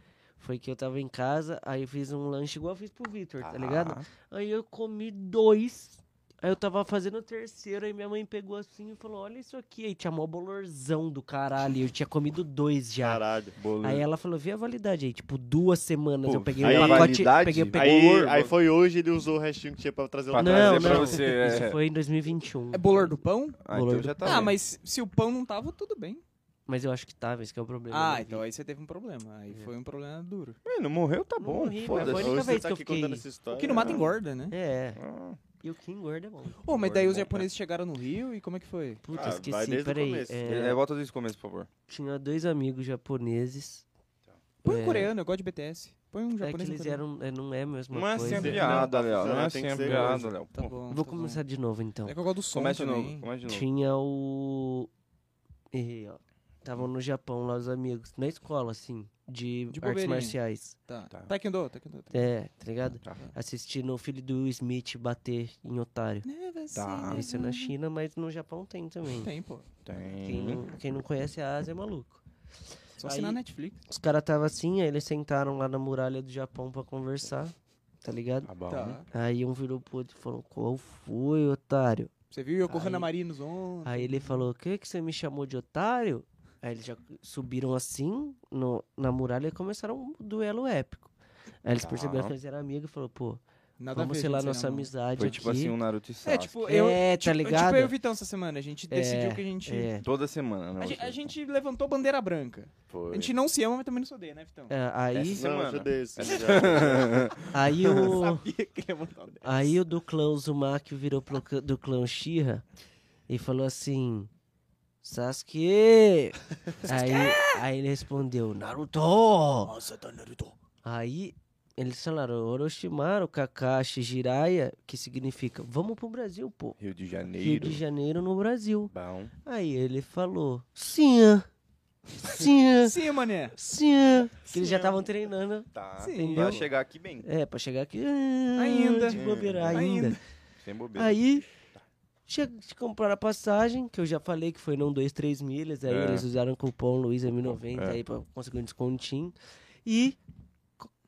foi que eu tava em casa, aí eu fiz um lanche igual eu fiz pro Victor, tá ligado? Ah, Aí eu comi dois. Aí eu tava fazendo o terceiro, aí minha mãe pegou assim e falou: Olha isso aqui. Aí tinha mó bolorzão do caralho. e Eu tinha comido dois já. Caralho. bolo. Aí ela falou: Vê a validade aí. Tipo, duas semanas Né? Pô, eu peguei aí- o pacote. validade? Peguei, peguei Aí, Pegou aí o- foi hoje, ele usou o restinho que tinha pra trazer lá. Pra pra Não, trazer casa. pra não. você. Isso É. foi em 2021. É bolor do pão? Ah, então já tá. ah, bem. mas se o pão não tava, tudo bem. Mas eu acho que tava, esse que é o problema. eu não Ah, vi. então aí você teve um problema. Aí É. foi um problema duro. Mano, morreu, tá Não bom. morri, mas foi- Foda-se. a única Hoje vez você tá que eu aqui fiquei- contando essa história. O que não mata né? engorda, né? É, Ah, e o que engorda é bom. Pô, mas Engorda daí os bom, japoneses chegaram no Rio e como é que foi? Puta, Ah, vai desde esqueci, o peraí. começo. É, é, Volta do começo, por favor. Tinha dois amigos japoneses. Põe É. um coreano, eu gosto de BTS. Põe um É que japonês. e um eles coreano. eram. é, não é a mesma Não é coisa. sem a sempre piada, Não, Léo. Não é tem sem que a ser piada, coisa. Léo. Tá Pô, bom. Vou tá começar bom. de novo então. É que eu gosto do som Começa de também. novo, começa de novo. Tinha o. Ih, ó. Estavam no Japão lá os amigos, na escola, assim, de, De artes bobeirinha. marciais. Tá. Tá. Taekwondo, taekwondo. taekwondo. É, tá ligado? Tá. Assistindo o filho do Will Smith bater em otário. Never Tá. say Isso é na China, mas no Japão tem também. Tem, pô. Quem, Tem. não, quem não conhece a Ásia é maluco. Só Aí- assinar a Netflix. Os caras estavam assim, aí eles sentaram lá na muralha do Japão pra conversar, tá ligado? Tá bom. Tá. Aí um virou pro outro e falou, qual foi, otário? Você viu Yoko Aí- Hanamari nos on? Aí ele falou, o que, que você me chamou de otário? Aí eles já subiram assim no, na muralha e começaram um duelo épico. Aí eles Tá. perceberam que nós era amigos e falou, pô, Nada a vamos ver, selar gente, nossa não. amizade Foi tipo aqui. assim, um Naruto e É, Sasuke. tipo, eu. É, tá tipo- ligado? Tipo, eu e o Vitão essa semana. A gente decidiu que a gente. É, Toda semana, né? A, hoje. gente, a gente levantou bandeira branca. A Foi. gente não se ama, mas também não se odeia, né, Vitão? é, aí, Essa- Não, Semana. eu já dei isso. aí o... Sabia que ia um levantar bandeira. Aí o do clã Uzumaki virou pro clã- do clã Shira e falou assim: Sasuke! aí, aí ele respondeu: Naruto! tá Aí eles falaram: Orochimaru, Kakashi, Jiraiya, que significa vamos pro Brasil, pô. Rio de Rio Janeiro. de Janeiro no Brasil. Bom. Aí ele falou: Sim, sim, Sim, mané. sim. Que eles já Sim. estavam treinando. Tá. Sim. Vai chegar aqui bem. É, pra chegar aqui. Ainda. De bobeira, ainda. Ainda. Sem bobeira. Aí, che- compraram a passagem, que eu já falei que foi não 2, 3 milhas. Aí É. eles usaram o cupom Luiz M90 É. aí pra conseguir um descontinho. E